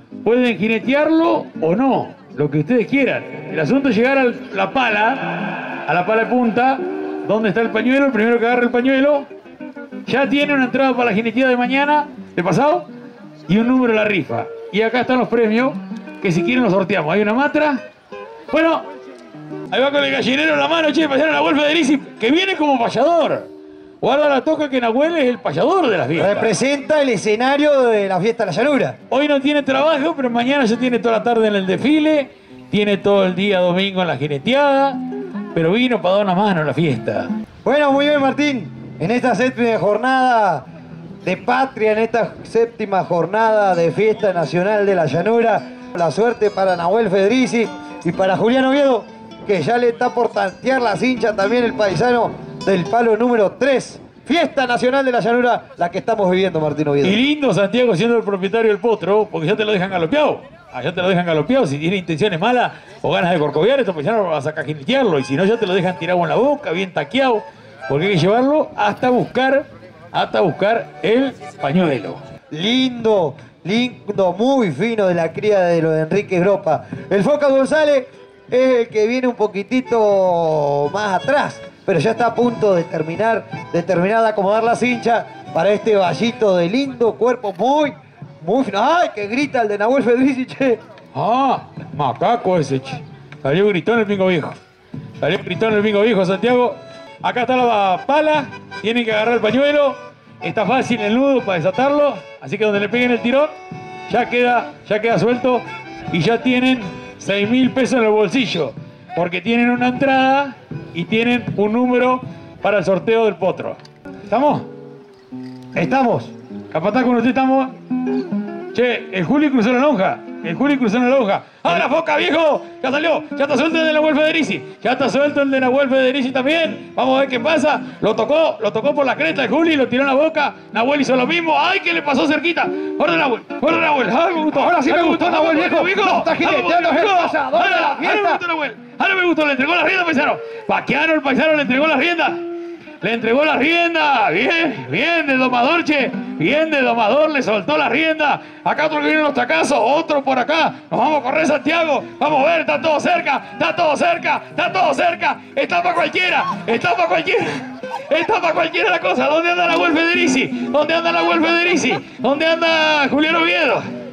Pueden jinetearlo o no, lo que ustedes quieran. El asunto es llegar a la pala, a la pala de punta, donde está el pañuelo, el primero que agarra el pañuelo, ya tiene una entrada para la jineteada de mañana, de pasado, y un número de la rifa. Y acá están los premios, que si quieren los sorteamos. Hay una matra. Bueno, ahí va con el gallinero en la mano, che, pasaron la Wolf Federici, que viene como payador. Guarda la toca que Nahuel es el payador de las fiestas. Representa el escenario de la fiesta de la llanura. Hoy no tiene trabajo, pero mañana ya tiene toda la tarde en el desfile, tiene todo el día domingo en la jineteada, pero vino para dar una mano a la fiesta. Bueno, muy bien, Martín. En esta séptima jornada de patria, en esta séptima jornada de fiesta nacional de la llanura, la suerte para Nahuel Federici y para Julián Oviedo, que ya le está por tantear la cincha también el paisano del palo número 3. Fiesta Nacional de la Llanura, la que estamos viviendo, Martín Oviedo. Y lindo Santiago siendo el propietario del potro, porque ya te lo dejan galopeado. Allá te lo dejan galopeado. Si tiene intenciones malas o ganas de corcoviar, esto pues ya no vas a cajinetearlo. Y si no, ya te lo dejan tirado en la boca, bien taqueado. Porque hay que llevarlo hasta buscar, hasta buscar el pañuelo. Lindo, lindo, muy fino de la cría de lo de Enrique Gropa. El Foca González es el que viene un poquitito más atrás pero ya está a punto de terminar, de terminar de acomodar la cincha para este vallito de lindo cuerpo, muy, muy. ¡Ay, que grita el de Nahuel Federici, che! ¡Ah! Macaco ese, che. Salió gritón el pingo viejo. Salió gritón el pingo viejo, Santiago. Acá está la pala, tienen que agarrar el pañuelo. Está fácil el nudo para desatarlo, así que donde le peguen el tirón, ya queda, ya queda suelto y ya tienen 6 mil pesos en el bolsillo porque tienen una entrada y tienen un número para el sorteo del potro. ¿Estamos? Estamos. Capataz, con usted estamos. Che, el Juli cruzó la lonja. El Juli cruzó la lonja. ¡Ah, la foca, viejo! Ya salió. Ya está suelto el de Nahuel Federici. Ya está suelto el de Nahuel Federici también. Vamos a ver qué pasa. Lo tocó, lo tocó por la cresta el Juli, lo tiró en la boca. Nahuel hizo lo mismo. ¡Ay, que le pasó cerquita! ¡Orden Nahuel! ¡Orden Nahuel! ¡Ay, me gustó! Ahora sí me gustó Nahuel, viejo. viejo. No está jineteando, es el pasador de la Ahora me gustó Nahuel. Ahora me gustó, le entregó la rienda, paisano. Paquiano, el paisano, le entregó la rienda. Le entregó la rienda. Bien, bien de domador, che. Bien de domador, le soltó la rienda. Acá otro que viene los tacazos, otro por acá. Nos vamos a correr, Santiago. Vamos a ver, está todo cerca, está todo cerca, está todo cerca. Está para cualquiera, está para cualquiera. Está para cualquiera la cosa. ¿Dónde anda la Wolf Federici? ¿Dónde anda la Wolf Federici? ¿Dónde anda Julián Oviedo?